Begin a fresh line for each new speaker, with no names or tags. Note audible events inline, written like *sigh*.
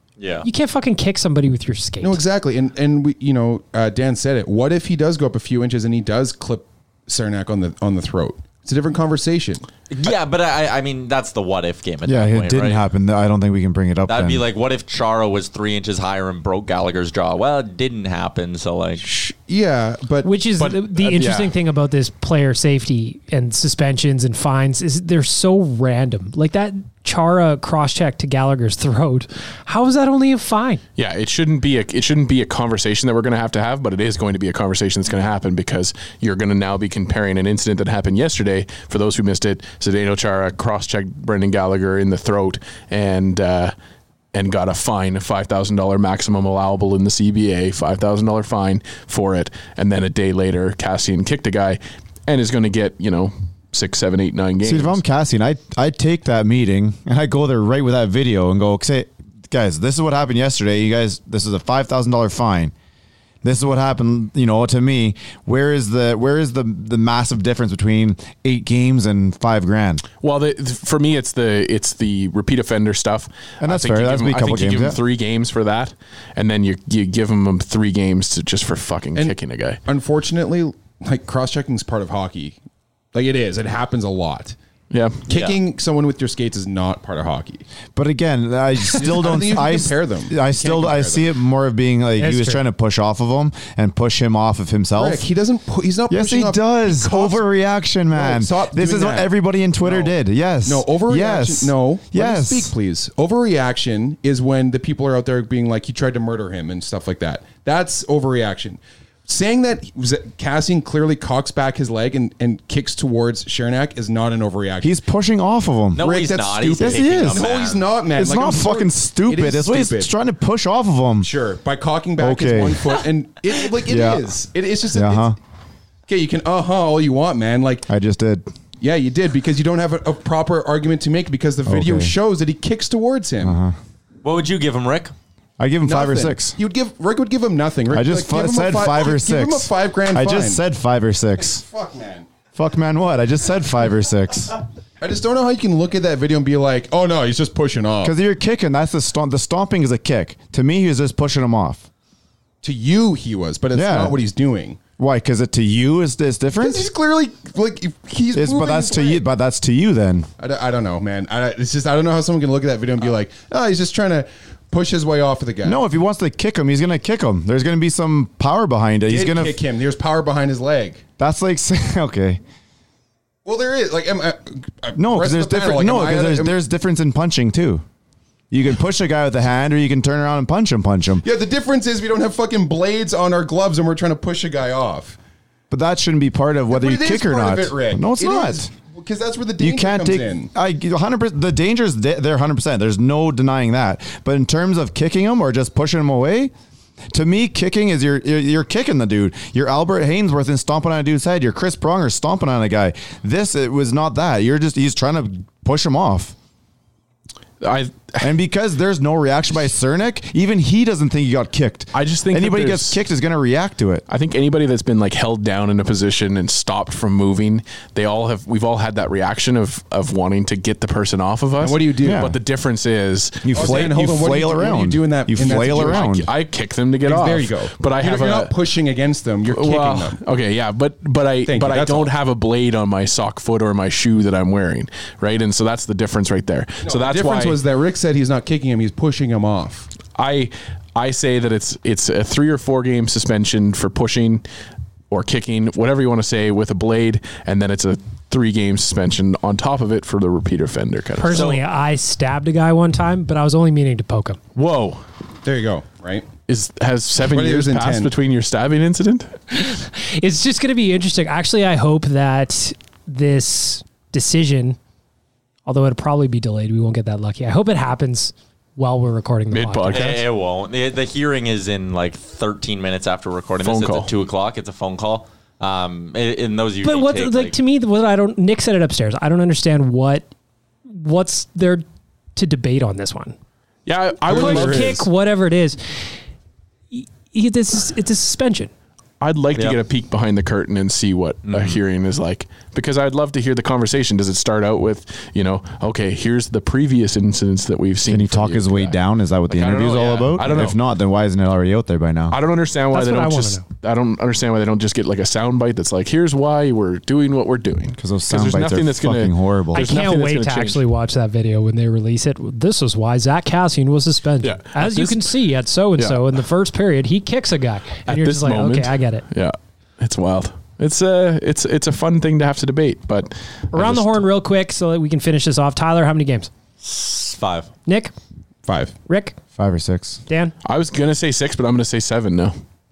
Yeah,
you can't fucking kick somebody with your skate.
No, exactly. And, and we, you know, uh, Dan said it. What if he does go up a few inches and he does clip Cernak on the, on the throat? It's a different conversation.
yeah, but I, I mean, that's the what if game. At
Yeah,
that
it
point,
didn't
right?
happen. I don't think we can bring it up.
That'd
then.
be like, what if Chara was three inches higher and broke Gallagher's jaw? Well, it didn't happen. So like,
Yeah. But
Which is
But,
the, the
uh,
interesting
yeah.
thing about this player safety and suspensions and fines is they're so random. Like that Chara cross check to Gallagher's *laughs* throat. How is that only a fine?
Yeah, it shouldn't be a it shouldn't be a conversation that we're going to have to have, but it is going to be a conversation that's going to happen because you're going to now be comparing an incident that happened yesterday. For those who missed it, Zdeno Chara cross-checked Brendan Gallagher in the throat and. Uh, and got a fine, a five thousand dollar maximum allowable in the CBA, five thousand dollar fine for it, and then a day later, Cassian kicked a guy, and is going to get you know six, seven, eight, nine games.
See, if I'm Cassian, I I take that meeting and I go there right with that video and go, "Okay, guys, this is what happened yesterday. You guys, this is a five thousand dollar fine. This is what happened. You know, to me, where is the where is the the massive difference between eight games and five grand?
Well, the, for me, it's the it's the repeat offender stuff,
And that's
I think
fair.
You
That'd
give
be
'em-
a
I
couple
think you give
games,
them
yeah.
three games for that, and then you you give them three games to just for fucking kicking a guy.
unfortunately, like cross checking is part of hockey. Like it is. It happens a lot.
Yeah,
Kicking someone with your skates is not part of hockey.
But
*laughs*
again, I still
don't
don't.
think you can
I
compare them. You
I
can't
still I
compare
see it more of being like
That's
he was
true.
trying to push off of him and push him off of himself.
Rick, he doesn't. Pu- he's not.
Yes,
pushing
he
up.
does.
He coughs-
overreaction, man.
No, stop
this
doing
is what
that.
everybody in Twitter
No.
did. Yes.
No overreaction.
Yes.
No.
Yes.
Let me speak, please. Overreaction is when the people are out there being like, "He tried to murder him" and stuff like that. That's overreaction. saying that Cassian clearly cocks back his leg and, and kicks towards Chernak is not an overreaction.
He's pushing off of him.
No,
Rick,
he's
that's
not.
stupid.
He's
Yes, he
picking
is.
up,
No,
man.
he's not, man.
It's
Like,
not
I'm sorry.
fucking stupid.
It is
That's why he's
stupid.
trying to push off of him.
Sure, by cocking back
Okay.
his one foot, and
*laughs*
it like it is.
Yeah.
It, it's just
Yeah,
it's-
huh.
okay. You can uh huh all you want, man. Like
I just did.
yeah, you did because you don't have a, a proper argument to make because the video
Okay.
shows that he kicks towards him.
What would you give him, Rick?
I give him five or
Nothing.
six.
You'd give Rick would give him nothing. Rick,
I just
like,
fu-
give him a
said five, or six.
Give him a five grand.
I
fine.
just said five or six.
fuck, man.
Fuck man, what? I just said five or six.
I just don't know how you can look at that video and be like, oh no, he's just pushing off.
Because you're kicking. That's the stomp. The stomping is a kick. To me, he was just pushing him off.
To you, he was, but it's
Yeah.
not what he's doing.
Why? Because it to you is is different.
Because he's clearly like he's.
It's, but
moving
that's
his
to you.
leg.
But that's to you then.
I don't, I don't know, man. I, it's just I don't know how someone can look at that video and be like, oh, he's just trying to push his way off of the guy.
No, if he wants to kick him, he's gonna kick him. There's gonna be some power behind it.
Did
He's gonna.
kick him. There's power behind his leg.
That's like *laughs* saying- okay.
Well, there is like am, I- I-
No, because
rest
there's
of the
different.
panel, like,
no,
am I-
because there's
am-
there's difference in punching too. You can push a guy with a hand, or you can turn around and punch him, punch him.
yeah. The difference is we don't have fucking blades on our gloves and we're trying to push a guy off.
But that shouldn't be part of whether
But
you
it is
kick or
part
not.
of it, Rick.
No, it's not.
because that's where the danger
You can't
comes
take
in.
I 100%. The danger's de- there 100%. There's no denying that. But in terms of kicking him or just pushing him away, to me, kicking is you're, you're you're kicking the dude. You're Albert Hainsworth and stomping on a dude's head. You're Chris Pronger stomping on a guy. This it was not that. You're just he's trying to push him off.
I
And because there's no reaction by Cernick, even he doesn't think he got kicked.
I just think that
anybody
there's-
gets kicked is going to react to it.
I think anybody that's been like held down in a position and stopped from moving, they all have. We've all had that reaction of of wanting to get the person off of us.
what do you do?
Yeah.
But the difference is,
You,
Oh,
fla-
Dan, hold
you
on, what do you
flail
do- what do you
around.
do in that-
You
in that
flail
situation?
around.
I kick them to get off.
there you go.
But I
You're-
have
you're
a
not pushing against them. You're kicking
well,
them.
Okay, yeah, but but I
Thank
but
you,
I
that's
don't
all.
have a blade on my sock foot or my shoe that I'm wearing, right? And so that's the difference right there. so that's
the difference
why
was that Rick said he's not kicking him; he's pushing him off.
I I say that it's it's a three or four game suspension for pushing or kicking, whatever you want to say, with a blade, and then it's a three game suspension on top of it for the repeat offender. Kind of.
Personally, I stabbed a guy one time, but I was only meaning to poke him.
Whoa.
There you go. Right.
Is has seven
What
years
is
passed
intent?
between your stabbing incident?
It's just going to be interesting. Actually, I hope that this decision, although it'll probably be delayed, we won't get that lucky. I hope it happens while we're recording the
Mid
podcast.
podcast.
It, it won't. The, the hearing is in like 13 minutes after recording
Phone
this.
call.
It's at two o'clock. It's a phone call. Um, and, and those usually
But what,
take,
like, to me, what I don't Nick said it upstairs. I don't understand what what's there to debate on this one.
Yeah, I, I would
Push,
love
There
Kick,
is.
whatever it is. Y- y- This is it's a suspension.
I'd like
Yeah.
to get a peek behind the curtain and see what a
Mm-hmm.
hearing is like because I'd love to hear the conversation. Does it start out with, you know, okay, here's the previous incidents that we've seen?
Can he
from
talk
you
his way
guy?
down? Is that what the
Like, I don't
interview's
know,
all
yeah.
about?
I don't know.
If not, then why isn't it already out there by now?
I don't understand why
That's
they
what I
don't
wanna
just. I don't understand why they don't just get like a soundbite that's like, "Here's why we're doing what we're doing." Because
those soundbites are fucking horrible.
I
There's
can't wait to actually watch that video when they release it. This is why Zach Cassian was suspended.
Yeah. At
As you
this-
can see at so and so
Yeah.
in the first period, he kicks a guy, and
At
you're
this
just like,
moment,
okay, I get it.
Yeah, it's wild. It's a it's it's a fun thing to have to debate, but I
Around the
just-
horn, real quick, so that we can finish this off. Tyler, how many games?
five.
Nick,
Five.
Rick,
Five or six.
Dan.
I was gonna say six, but I'm gonna say seven now.